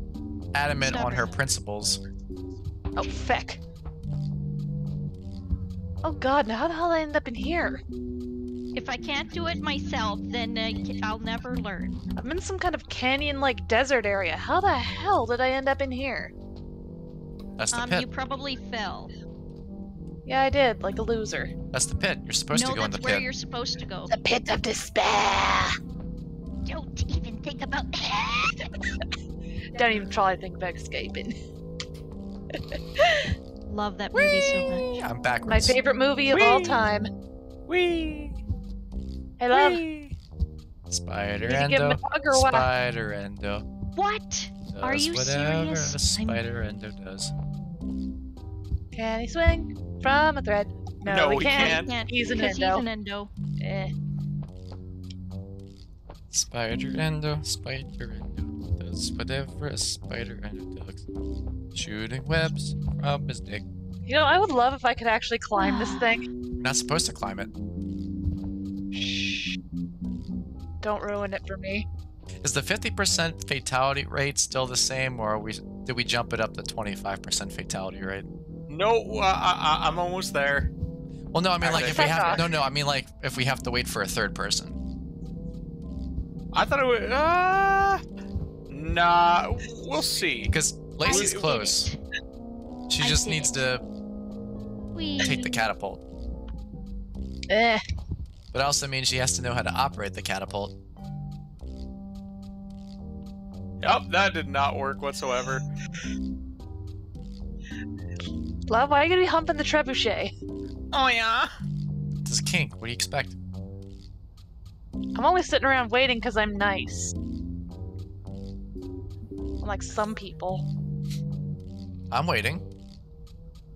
adamant on her principles. Oh, feck. Oh, God. Now, how the hell did I end up in here? If I can't do it myself, then uh, c- I'll never learn. I'm in some kind of canyon like desert area. How the hell did I end up in here? That's the Um, pit. you probably fell. Yeah, I did, like a loser. That's the pit. You're supposed no, to go in the pit. that's the where pit. you're supposed to go. The pit of despair. Don't even think about. Don't even try to think about escaping. Love that movie so much. I'm back with My favorite movie of all time. Wee! Hey, love. Wee! Spider Did you give him a endo. hug what? Spider endo. What? Are does you whatever serious? a I'm- spider endo does. Can he swing from a thread? No, No, he he can't. can't. He's an endo. He's an endo. Eh. Spider endo. Spider endo. Does whatever a spider endo does. Shooting webs from his dick. You know, I would love if I could actually climb this thing. You're not supposed to climb it. Shh. Don't ruin it for me. Is the 50% fatality rate still the same, or are we did we jump it up to 25% fatality rate? No, uh, I, I, I'm almost there. Well, no, I mean like if we have off. no, no, I mean like if we have to wait for a third person. I thought it would. Uh, nah, we'll see. Because Lacey's I close. She I just needs it. to Whee. take the catapult. Eh. But also means she has to know how to operate the catapult. Yep, that did not work whatsoever. Love, why are you gonna be humping the trebuchet? Oh yeah. This is kink. What do you expect? I'm only sitting around waiting because I'm nice. Like some people. I'm waiting.